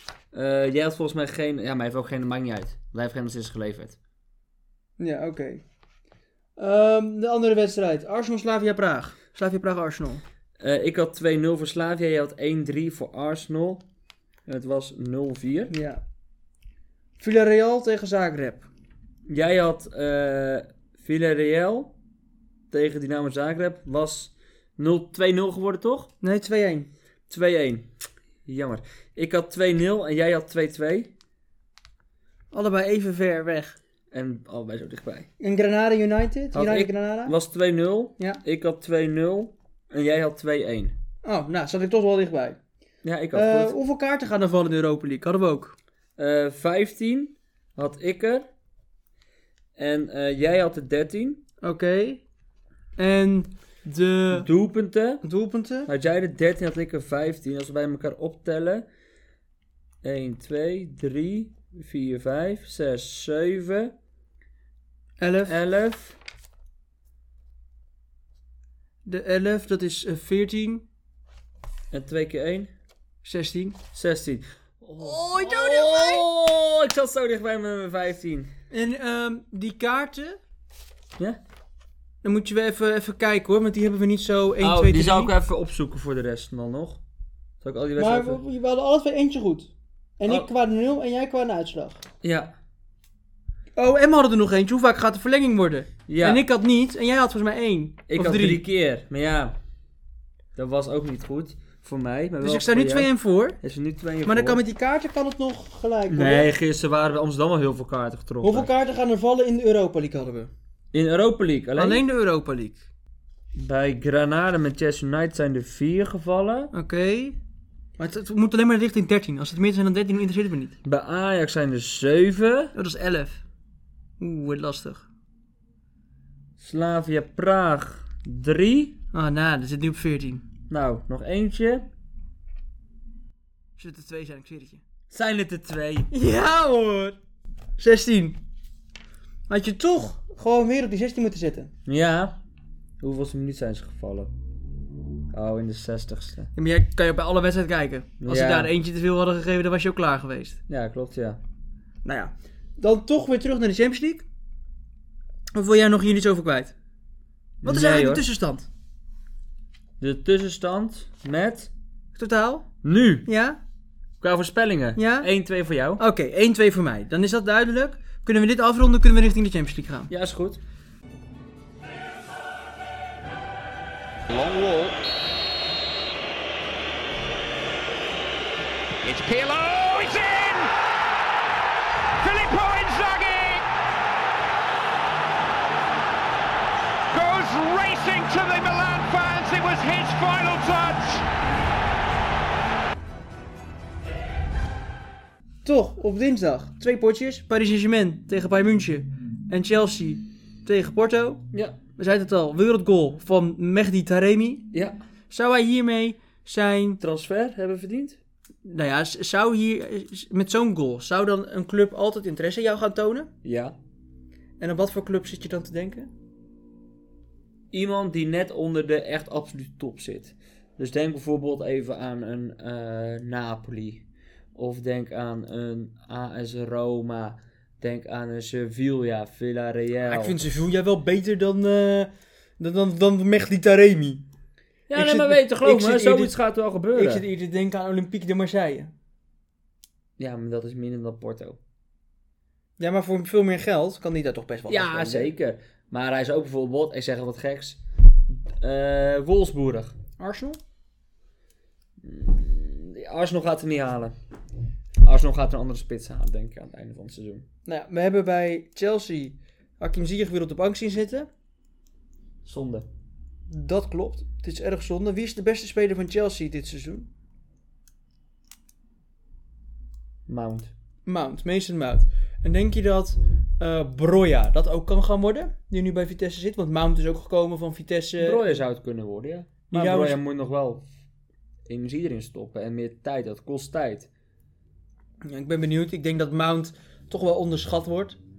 Eh, jij had volgens mij geen... Ja, maar hij heeft ook geen... Maakt niet uit. Wij hebben geen assist geleverd. Ja, oké. Ehm, de andere wedstrijd. Arsenal-Slavia-Praag. Slavia-Praag-Arsenal. Eh, ik had 2-0 voor Slavia, jij had 1-3 voor Arsenal. En het was 0-4. Ja. Villarreal tegen Zagreb. Jij had eh Villarreal tegen Dynamo Zagreb. Was 0-2-0 geworden, toch? Nee, 2-1. 2-1. Jammer. Ik had 2-0 en jij had 2-2. Allebei even ver weg. En oh, allebei zo dichtbij. En Granada United? Had United ik- Granada? Was 2-0. Ja. Ik had 2-0 en jij had 2-1. Oh, nou, zat ik toch wel dichtbij. Ja, ik had Eh, goed. hoeveel kaarten gaan er vallen in de Europa League? Hadden we ook. Eh, 15 had ik er. En eh, jij had er 13. Oké. En de Doelpunten. doelpunten? Had jij de 13, had ik er 15. Als we bij elkaar optellen. 1, 2, 3, 4, 5, 6, 7, 11. 11. De 11, dat is eh, 14. En 2 keer 1, 16. 16. Oh, Oh, ik zat zo dichtbij met mijn 15. En ehm, die kaarten, Ja? dan moet je weer even, even kijken hoor, want die hebben we niet zo 1, oh, 2, 3. die zou ik even opzoeken voor de rest dan nog. Zal ik al die Maar wedstrijden... we, we hadden alle twee eentje goed. En Oh. ik qua de nul en jij qua een uitslag. Ja. Oh, en we hadden er nog eentje. Hoe vaak gaat de verlenging worden? ja. En ik had niet. En jij had volgens mij één. Ik of had drie. drie. keer. Maar ja, dat was ook niet goed voor mij. Maar Dus wel ik sta voor nu 2-1 jou. voor. Er zijn nu twee Maar dan kan met die kaarten kan het nog gelijk worden. Nee, gisteren waren we in Amsterdam al heel veel kaarten getrokken. Hoeveel kaarten gaan er vallen in de Europa League hadden we? In Europa League alleen. Alleen, de Europa League. Bij Granada en Manchester United zijn er vier gevallen. Oké. Maar het, het moet alleen maar richting 13. Als het meer zijn dan 13, interesseert het me niet. Bij Ajax zijn er zeven. Oh, dat is 11. Oeh, wordt lastig. Slavia Praag drie. Ah, nou, dat zit nu op 14. Nou, nog eentje. Er Zullen er twee zijn, ik zweer het je. Zijn het er twee? Ja hoor! 16. Had je toch gewoon weer op die 16 moeten zetten. Ja. Hoeveelste minuut zijn ze gevallen? Oh, in de zestigste. Ja, maar jij kan je bij alle wedstrijden kijken. Als ze Ja. daar eentje te veel hadden gegeven, dan was je ook klaar geweest. Ja, klopt ja. Nou ja, dan toch weer terug naar de Champions League. Of wil jij nog hier iets over kwijt? Wat is Nee, eigenlijk hoor. de tussenstand? De tussenstand met... Totaal? Nu! Ja? Qua voorspellingen. Ja? 1-2 voor jou. Oké, 1-2 voor mij. Dan is dat duidelijk. Kunnen we dit afronden, kunnen we richting de Champions League gaan. Ja, is goed. Long wall. It's Pirlo. It's in. Filippo Inzaghi goes to the Milan fans. It was his final touch. Toch, op dinsdag. Twee potjes. Paris Saint-Germain tegen Bayern München. En Chelsea tegen Porto. Ja, We zeiden het al, wereldgoal van Mehdi Taremi. ja. Zou hij hiermee zijn... Transfer hebben we verdiend? Nou ja, z- zou hier... z- Met zo'n goal, zou dan een club altijd interesse in jou gaan tonen? Ja. En aan wat voor club zit je dan te denken? Iemand die net onder de echt absolute top zit. Dus denk bijvoorbeeld even aan een eh, Napoli. Of denk aan een AS Roma. Denk aan een Sevilla, Villarreal. Ah, Ik vind Sevilla wel beter dan, eh, dan, dan, dan Mehdi Taremi. Ik Ja, nee, zit maar me- weet ik je, geloof me, zit zoiets eerder- gaat wel gebeuren. Ik zit hier te denken aan Olympique de Marseille. Ja, maar dat is minder dan Porto. Ja, maar voor veel meer geld kan die daar toch best wel Ja, afkomen. zeker. Maar hij is ook bijvoorbeeld, ik zeg wat geks, eh Wolfsburg. Arsenal? Arsenal gaat het niet halen. Arsenal gaat een andere spits halen, denk ik, aan het einde van het seizoen. Nou ja, we hebben bij Chelsea Hakim Ziyech weer op de bank zien zitten. Zonde. Dat klopt. Het is erg zonde. Wie is de beste speler van Chelsea dit seizoen? Mount. Mount, Mason Mount. En denk je dat eh Broja dat ook kan gaan worden? Die nu bij Vitesse zit. Want Mount is ook gekomen van Vitesse. Breuer zou het kunnen worden, ja. Maar jouw Breuer is- moet nog wel energie erin stoppen en meer tijd. Dat kost tijd. Ja, ik ben benieuwd. Ik denk dat Mount toch wel onderschat wordt